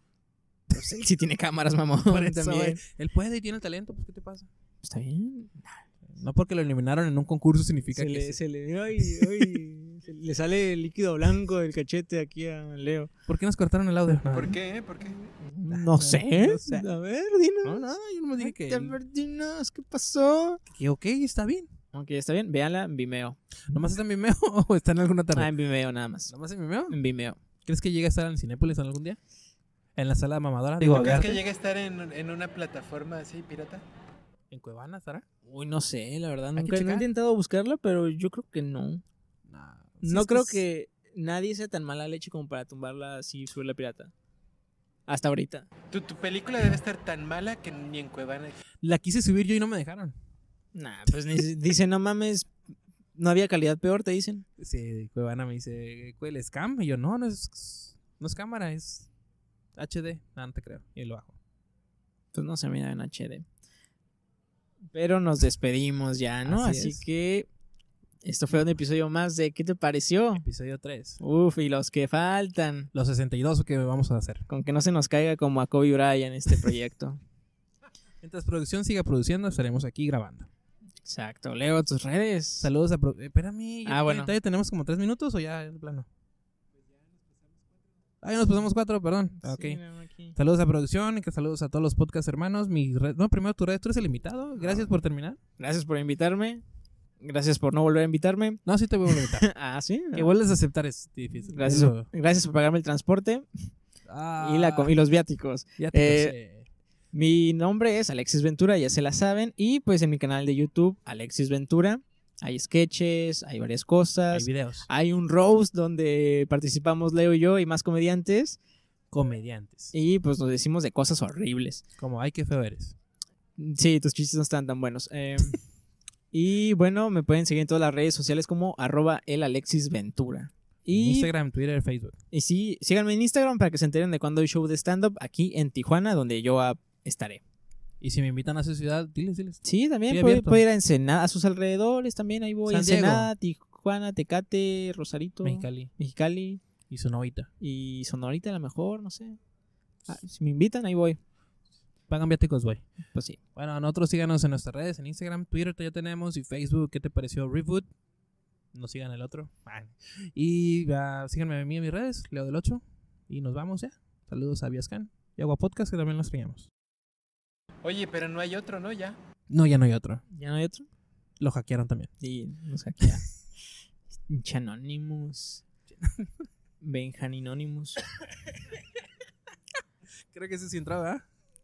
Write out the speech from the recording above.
No sé, si pues, tiene cámaras, mamón. Por eso, también. güey, Él puede y tiene el talento, pues, ¿qué te pasa? Está bien. No porque lo eliminaron en un concurso significa Se que. le, sí. se le, ay, ay, se le sale el líquido blanco del cachete aquí a Leo. ¿Por qué nos cortaron el audio? ¿Por qué? eh? ¿Por qué? No sé. no sé. A ver, dinos. No, nada, yo nomás dije que. A ver, dinos, ¿qué pasó? Que ok, está bien. Ok, está bien. Véanla en Vimeo. ¿Nomás está en Vimeo o está en alguna Ah, tarde? en Vimeo nada más. ¿Nomás en Vimeo? En Vimeo. ¿Crees que llegue a estar en Cinépolis algún día? ¿En la sala mamadora? ¿Tú Digo, crees que en llega a estar en, en una plataforma así, pirata? Cuevana, ¿estará? Uy, no sé, la verdad. que Nunca no he checar. intentado buscarla, pero yo creo que no. no creo que nadie sea tan mala leche como para tumbarla así sobre la pirata. Hasta ahorita. Tu, tu película debe estar tan mala que ni en Cuevana. La quise subir yo y no me dejaron. Nah, pues ni- dicen, no mames, no había calidad peor, te dicen. Sí, Cuevana me dice, ¿cuál es cam? Y yo, no, no es, no es cámara, es HD. Ah, no te creo. Y lo bajo. Pues no se mira en HD. Pero nos despedimos ya, ¿no? Así Así, es. que esto fue un episodio más de ¿Qué te pareció? Episodio 3. Uf, y los que faltan. Los 62 que vamos a hacer. Con que no se nos caiga como a Kobe Bryant este proyecto. Mientras producción siga produciendo, estaremos aquí grabando. Exacto. Leo, tus redes. Saludos a... pro- eh, Espérame. ya- Ah, bueno. ¿todavía tenemos como 3 minutos o ya, de plano? Ah, ya nos pasamos 4, perdón. Ah, ok. Sí, no, aquí. Saludos a producción y que saludos a todos los podcast hermanos. Mi red, no, primero tu red, tú eres el invitado. Gracias Ah. por terminar. Gracias por invitarme. Gracias por no volver a invitarme. No, sí te voy a invitar. Ah, sí. que vuelves a aceptar es difícil. Gracias, gracias por pagarme el transporte y, la, com- y los viáticos. Ah, Ya te Eh, caché. Mi nombre es Alexis Ventura, ya se la saben. Y pues en mi canal de YouTube, Alexis Ventura, hay sketches, hay varias Hay cosas. videos. Hay un roast donde participamos Leo y yo y más comediantes. Comediantes. Y pues nos decimos de cosas horribles. Como, ay, qué feo eres. Sí, tus chistes no están tan buenos. Eh, y bueno, me pueden seguir en todas las redes sociales como arroba el Alexis Ventura. Y Instagram, Twitter, Facebook. Y sí, síganme en Instagram para que se enteren de cuando hay show de stand-up aquí en Tijuana, donde yo ah, estaré. Y si me invitan a su ciudad, diles, diles. Sí, también Sí, puedo, abierto. puedo ir a Ensenada, a sus alrededores también, ahí voy. San Diego. Ensenada, Tijuana, Tecate, Rosarito, Mexicali. Mexicali y su novita. y Sonorita a lo mejor, no sé. Ah, si me invitan, ahí voy. Pagan viáticos, güey. Pues sí. Bueno, a nosotros síganos en nuestras redes, en Instagram, Twitter ya tenemos y Facebook. ¿Qué te pareció Reboot? No sigan al otro. Ah. Y ah, síganme a mí en mis redes, Leo del 8. Y nos vamos ya. Saludos a Viascan y Agua Podcast, que también los extrañamos. Oye, pero no hay otro, ¿no? Ya. No, ya no hay otro. ¿Ya no hay otro? Lo hackearon también. Y nos hackea. Pinche Anonymous. Benjaninonymous. ¿ah? Creo que ese sí entraba.